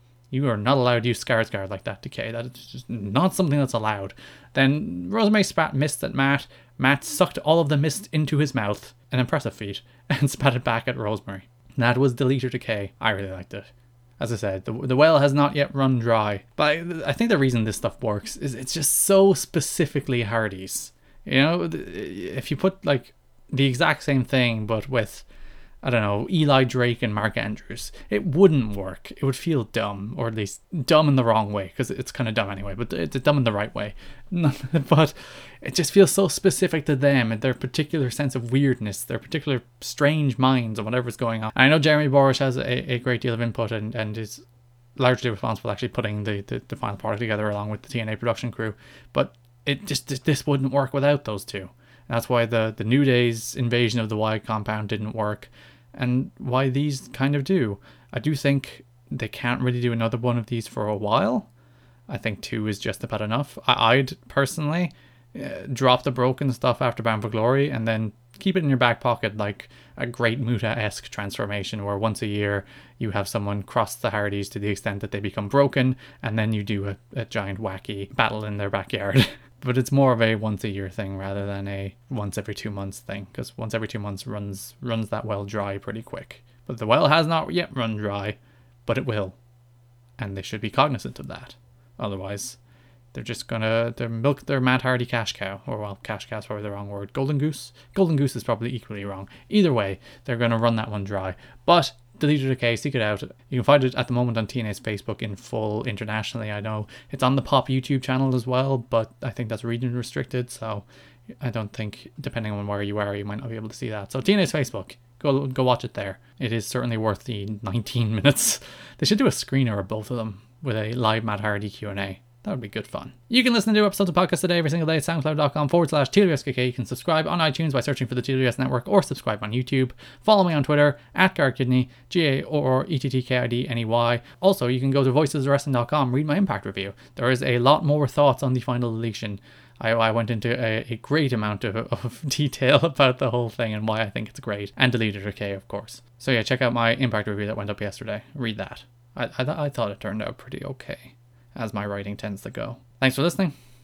You are not allowed to use Skarsgård like that, Decay. That is just not something that's allowed. Then Rosemary spat mist at Matt. Matt sucked all of the mist into his mouth, an impressive feat, and spat it back at Rosemary. That was Delete or Decay. I really liked it. As I said, the, the well has not yet run dry. But I, I think the reason this stuff works is it's just so specifically Hardy's. You know, if you put like the exact same thing but with I don't know, Eli Drake and Mark Andrews. It wouldn't work. It would feel dumb, or at least dumb in the wrong way, because it's kind of dumb anyway, but it's dumb in the right way. but it just feels so specific to them and their particular sense of weirdness, their particular strange minds, and whatever's going on. I know Jeremy Borash has a, a great deal of input and, and is largely responsible actually putting the, the, the final product together along with the TNA production crew, but it just this wouldn't work without those two. That's why the, the New Day's invasion of the Wyatt compound didn't work and why these kind of do. I do think they can't really do another one of these for a while. I think two is just about enough. I- would personally uh, drop the broken stuff after Bound for Glory and then keep it in your back pocket like a great Muta esque transformation where once a year you have someone cross the Hardys to the extent that they become broken and then you do a, a giant wacky battle in their backyard. but it's more of a once a year thing rather than a once every two months thing because once every two months runs runs that well dry pretty quick. But the well has not yet run dry but it will. And they should be cognizant of that. Otherwise they're just gonna they're milk their Matt Hardy cash cow or well cash cow's probably the wrong word golden goose. Golden goose is probably equally wrong. Either way they're gonna run that one dry. But Delete or Decay, seek it out. You can find it at the moment on TNA's Facebook in full internationally. I know it's on the Pop YouTube channel as well, but I think that's region restricted, so I don't think, depending on where you are, you might not be able to see that. So TNA's Facebook, go go watch it there. It is certainly worth the 19 minutes. They should do a screener of both of them with a live Matt Hardy Q&A. That would be good fun. You can listen to new episodes of podcast today every single day at soundcloud.com forward slash TWSKK. You can subscribe on iTunes by searching for the TWS Network or subscribe on YouTube. Follow me on Twitter at Garrett Kidney, G A or E T T K I D N E Y. Also, you can go to voiceswrestling.com, read my impact review. There is a lot more thoughts on the final deletion. I, I went into a, a great amount of, of detail about the whole thing and why I think it's great. And deleted Decay, of course. So, yeah, check out my impact review that went up yesterday. Read that. I, I, I thought it turned out pretty okay as my writing tends to go. Thanks for listening,